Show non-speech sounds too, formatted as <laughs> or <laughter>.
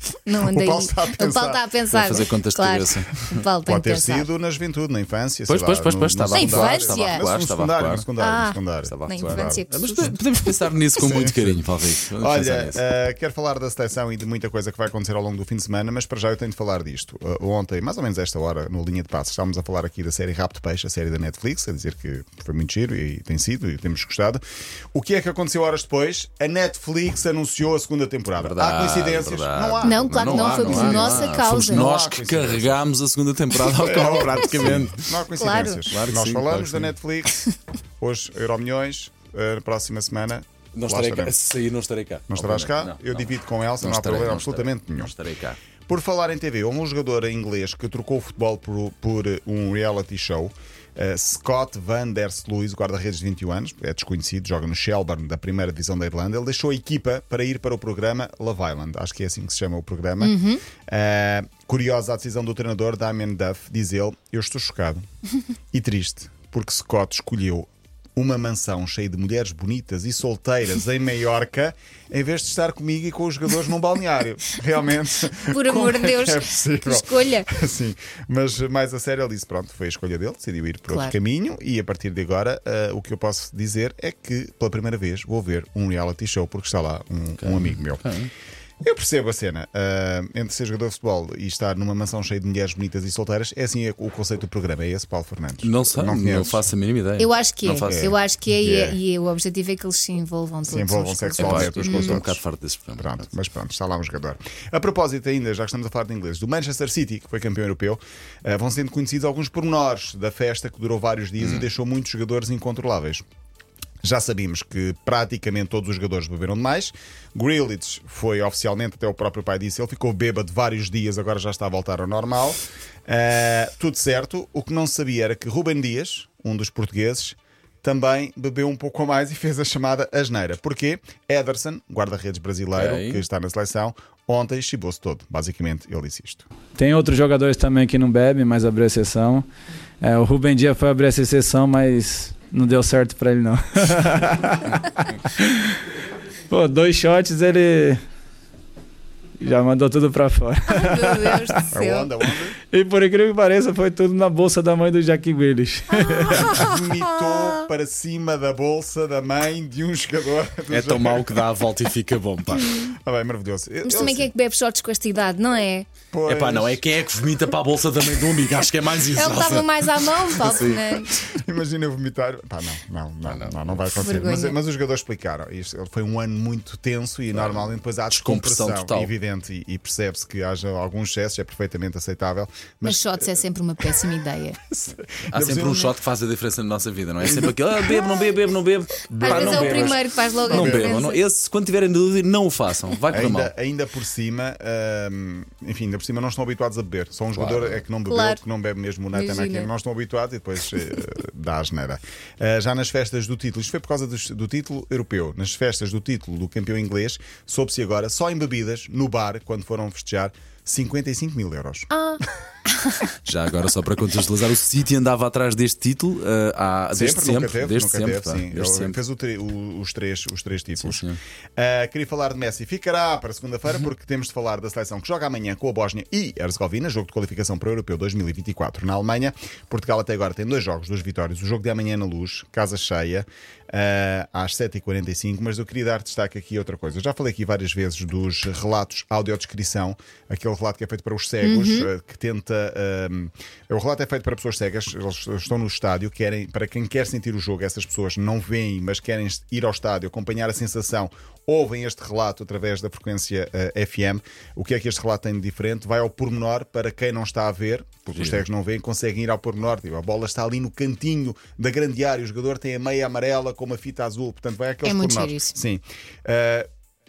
Não andei. Paulo está a o Paulo está pensar. a pensar. Vai fazer contas de claro. cabeça. O Paulo tem Pode que ter pensar. sido na juventude, na infância. Pois, sei pois, lá, pois, no- pois, estava no a secundário. recuar, infância. estava a Mas recuar, no estava a secundário, recuar. no secundário, no Ah, secundário. Estava a Na recuar. infância que Ah, Mas susto. podemos pensar nisso com muito carinho, Paulo Rico. Vamos pensar Olha, nisso. eh, quero falar da seleção e de muita coisa que vai acontecer ao longo do fim de semana, mas para já eu tenho de falar disto. Eh, ontem, mais ou menos a esta hora, no Linha de Passos, estávamos a falar aqui da série Rapto Peixe, a série da Netflix, a dizer que foi muito giro e tem sido e temos gostado. O que é que aconteceu horas depois? A Netflix anunciou a segunda temporada. há Verdade, coincidências? verdade. Não há. Não, claro que não, há, foi por há, nossa não há. causa. Fomos nós Não há que coincidência. carregámos a segunda temporada <laughs> É, ao colo, praticamente. Não há coincidências. Claro. Claro que Nós sim, claro falamos que da sim. <laughs> Netflix, hoje Euromilhões, eh, na próxima semana. Não lá estarei cá. estaremos. A sair, não estarei cá. Não estarás cá? Obviamente, eu não. divido com Elsa, não, há estarei, problema não absolutamente estarei. nenhum. Não estarei cá. Por falar em TV, houve um jogador em inglês que trocou o futebol por, por um reality show. Uh, Scott Van Der Sluis, guarda-redes de 21 anos, é desconhecido, joga no Shelburne da primeira divisão da Irlanda. Ele deixou a equipa para ir para o programa Love Island, acho que é assim que se chama o programa. Uh, curiosa a decisão do treinador Damien Duff, diz ele: Eu estou chocado e triste porque Scott escolheu uma mansão cheia de mulheres bonitas e solteiras em Maiorca, em vez de estar comigo e com os jogadores num balneário. Realmente. <laughs> Por amor de como é que Deus, é que possível? escolha. <laughs> Sim, mas mais a sério, ele disse: pronto, foi a escolha dele, decidiu ir por Claro. outro caminho e a partir de agora ah, o que eu posso dizer é que pela primeira vez vou ver um reality show porque está lá um, um amigo meu. Eu percebo a cena. ah, entre ser jogador de futebol e estar numa mansão cheia de mulheres bonitas e solteiras, é assim o conceito do programa. É esse, Paulo Fernandes. Não sei, não, conheces? faço a mínima ideia. Eu acho que é. Não faço. Eu acho que é, e- Yeah. e, o objetivo é que eles se envolvam todos. Se envolvam uns É com os pá, sexualmente. eu uns com estou os um outros. bocado farto desse programa. Pronto, mas pronto, está lá um jogador. A propósito, ainda, já que estamos a falar de inglês, do Manchester City, que foi campeão europeu, eh, vão sendo conhecidos alguns pormenores da festa que durou vários dias e deixou muitos jogadores incontroláveis. Já sabíamos que praticamente todos os jogadores beberam demais. Grealish foi oficialmente, até o próprio pai disse, ele ficou bêbado vários dias, agora já está a voltar ao normal. Eh, tudo certo. O que não se sabia era que Ruben Dias, um dos portugueses, também bebeu um pouco a mais e fez a chamada asneira. Porquê? Ederson, guarda-redes brasileiro, Ok. que está na seleção, ontem chibou-se todo. Basicamente, ele disse isto. Tem outros jogadores também que não bebem, mas abriu exceção. É, o Rubem Dias foi abrir essa exceção, mas não deu certo pra ele não. <laughs> Pô, dois shots ele já mandou tudo pra fora. Meu Deus <laughs> do A céu. onda, a <laughs> onda, E por incrível que pareça, foi tudo na bolsa da mãe do Jack Grealish. vomitou para cima da bolsa da mãe de um jogador. do É tão jogo. mau que dá a volta e fica bom, <laughs> pá. Ah, bem, maravilhoso. Mas também quem é que bebe shots com esta idade, não é? É pá, não, é quem é que vomita para a bolsa também do amigo. Acho que é mais isso. <laughs> Ele estava Elsa. mais à <laughs> mão, Paulo Fernandes. Imagina eu vomitar. Pá, não, não, não, não, não, vai acontecer. Vergonha. Mas, mas os jogadores explicaram. Isto foi um ano muito tenso e normalmente depois há Descompressão descompressão, é total. evidente e, e percebe-se que haja alguns excessos, é perfeitamente aceitável. Mas Mas, shots é sempre uma péssima ideia. Há sempre Deve um ser shot que faz a diferença na nossa vida, não é? É sempre aquele, ah, bebo, não bebo, bebo, não bebo. Às Pá, vezes não é o bebas. primeiro que faz logo a Não diferença. bebam. não- Esse, quando tiverem dúvida, não o façam. Vai correr mal. ainda, ainda por cima, hum, enfim, ainda por cima não estão habituados a beber. Só um jogador é que não bebeu, Claro. que não bebe mesmo o Nathan Imagina. Akin. Não estão habituados e depois eh, dá asneira. Eh, já nas festas do título, isto foi por causa dos- do título europeu, nas festas do título do campeão inglês, soube-se agora, só em bebidas, no bar, quando foram festejar, 55 mil euros. Ah, Já agora, só para contextualizar, o City andava atrás deste título ah, há, desde sempre. nunca teve, desde nunca sempre, teve, pá, sim. desde Ele sempre. Fez o tri- o- os, três, os três títulos. senhor. Ah, queria falar de Messi. Ficará para segunda-feira Uhum. porque temos de falar da seleção que joga amanhã com a Bósnia e Herzegovina, jogo de qualificação para o Europeu 2024 na Alemanha. Portugal até agora tem dois jogos, duas vitórias. O jogo de amanhã na luz, casa cheia, ah, às 7h45. Mas eu queria dar destaque aqui a outra coisa. Eu já falei aqui várias vezes dos relatos audiodescrição, aquele relato que é feito para os cegos, Uhum. ah, que tenta. ah, o relato é feito para pessoas cegas, eles estão no estádio, querem, para quem quer sentir o jogo, essas pessoas não veem, mas querem ir ao estádio, acompanhar a sensação, ouvem este relato através da frequência ah, FM. O que é que este relato tem de diferente? Vai ao pormenor para quem não está a ver, porque os cegos não veem, conseguem ir ao pormenor. Tipo, a bola está ali no cantinho da grande área, o jogador tem a meia amarela com uma fita azul, portanto vai àqueles É muito pormenores. giro isso. Sim. Ah,